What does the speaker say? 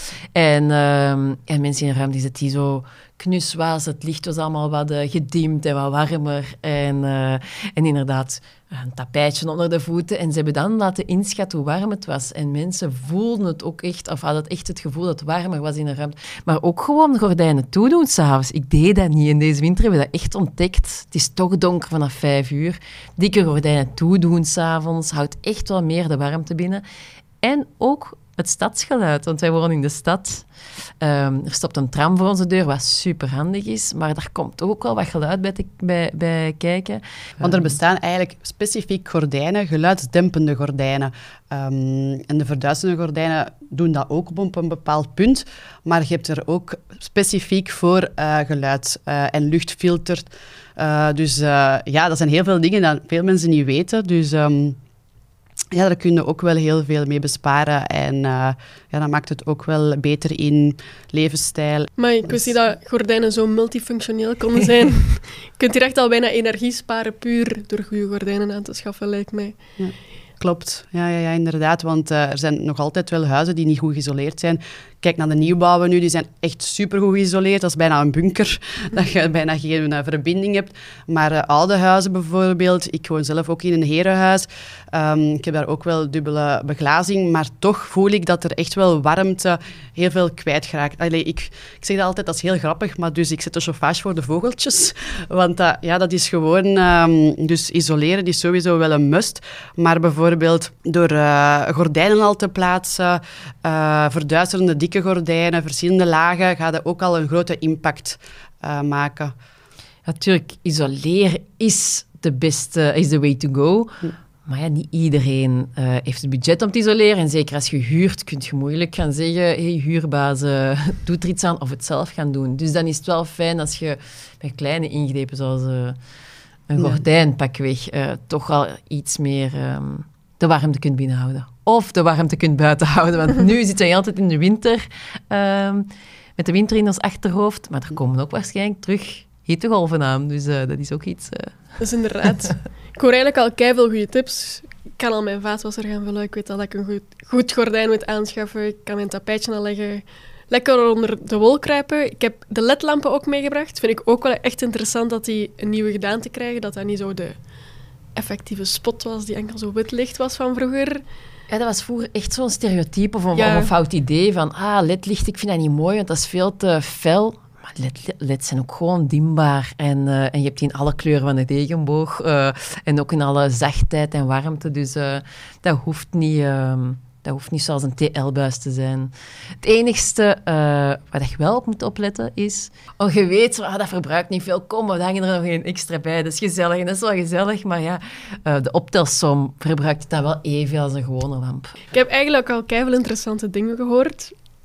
En, ehm, en mensen in een ruimte die zo knus was. Het licht was allemaal wat eh, gedimd en wat warmer. En, eh, en inderdaad, een tapijtje onder de voeten. En ze hebben dan laten inschatten hoe warm het was. En mensen voelden het ook echt, of hadden echt het gevoel dat het warmer was in een ruimte. Maar ook gewoon de gordijnen toedoen s'avonds. Ik deed dat niet. En deze winter hebben we dat echt ontdekt. Het is toch donker vanaf vijf uur. Dikke gordijnen toedoen s'avonds houdt echt wel meer de warmte binnen. En ook het stadsgeluid, want wij wonen in de stad. Ehm, er stopt een tram voor onze deur, wat super handig is. Maar daar komt ook wel wat geluid bij, te- bij, bij kijken. Want er bestaan eigenlijk specifiek gordijnen, geluidsdempende gordijnen. Ehm, en de verduisterende gordijnen doen dat ook op een bepaald punt. Maar je hebt er ook specifiek voor eh, geluid eh, en luchtfilter. Eh, dus ja, dat zijn heel veel dingen die veel mensen niet weten. Dus ehm, ja, daar kun je ook wel heel veel mee besparen. En eh, ja, dat maakt het ook wel beter in levensstijl. Maar ik wist niet dat gordijnen zo multifunctioneel konden zijn. je kunt hier echt al bijna energie sparen puur door goede gordijnen aan te schaffen, lijkt mij. Klopt, ja, ja, ja inderdaad. Want eh, er zijn nog altijd wel huizen die niet goed geïsoleerd zijn. Kijk naar de nieuwbouwen nu, die zijn echt supergoed geïsoleerd. Dat is bijna een bunker, dat je bijna geen eh, verbinding hebt. Maar eh, oude huizen bijvoorbeeld, ik woon zelf ook in een herenhuis. Ehm, ik heb daar ook wel dubbele beglazing, maar toch voel ik dat er echt wel warmte heel veel kwijtgeraakt. Allee, ik, ik zeg dat altijd, dat is heel grappig, maar dus ik zet de chauffage voor de vogeltjes. Want ja, dat is gewoon... ehm, dus isoleren is sowieso wel een must. Maar bijvoorbeeld door eh, gordijnen al te plaatsen, eh, verduisterende dikke gordijnen, verschillende lagen, gaat dat ook al een grote impact eh, maken. Natuurlijk, isoleren is de beste, is de way to go. Maar ja, niet iedereen heeft het budget om te isoleren. En zeker als je huurt, kun je moeilijk gaan zeggen... hey, huurbaas, eh, doet er iets aan of het zelf gaan doen. Dus dan is het wel fijn als je met kleine ingrepen, zoals een gordijn, pakweg, toch al iets meer ehm, de warmte kunt binnenhouden. Of de warmte kunt buiten houden. Want nu zitten we altijd in de winter ehm, met de winter in ons achterhoofd. Maar er komen ook waarschijnlijk terug hittegolven aan. Dus eh, dat is ook iets... eh, Dus inderdaad. ik hoor eigenlijk al keiveel goede tips. Ik kan al mijn vaatwasser gaan vullen. Ik weet dat ik een goed, goed gordijn moet aanschaffen. Ik kan mijn tapijtje al leggen. Lekker onder de wol kruipen. Ik heb de ledlampen ook meegebracht. Vind ik ook wel echt interessant dat die een nieuwe gedaante krijgen. Dat dat niet zo de effectieve spot was die enkel zo wit licht was van vroeger. Ja, dat was vroeger echt zo'n stereotype of een, Ja. of een fout idee van ah, ledlicht, ik vind dat niet mooi, want dat is veel te fel. Maar led, leds zijn ook gewoon dimbaar. En, eh, en je hebt die in alle kleuren van de regenboog. eh, en ook in alle zachtheid en warmte. Dus eh, dat hoeft niet... ehm, dat hoeft niet zoals een TL-buis te zijn. Het enigste eh, waar je wel op moet opletten is... Oh, je weet, ah, dat verbruikt niet veel. Kom, we hangen er nog een extra bij. Dat is gezellig en dat is wel gezellig. Maar ja, eh, de optelsom verbruikt dat wel evenveel als een gewone lamp. Ik heb eigenlijk al keiveel interessante dingen gehoord.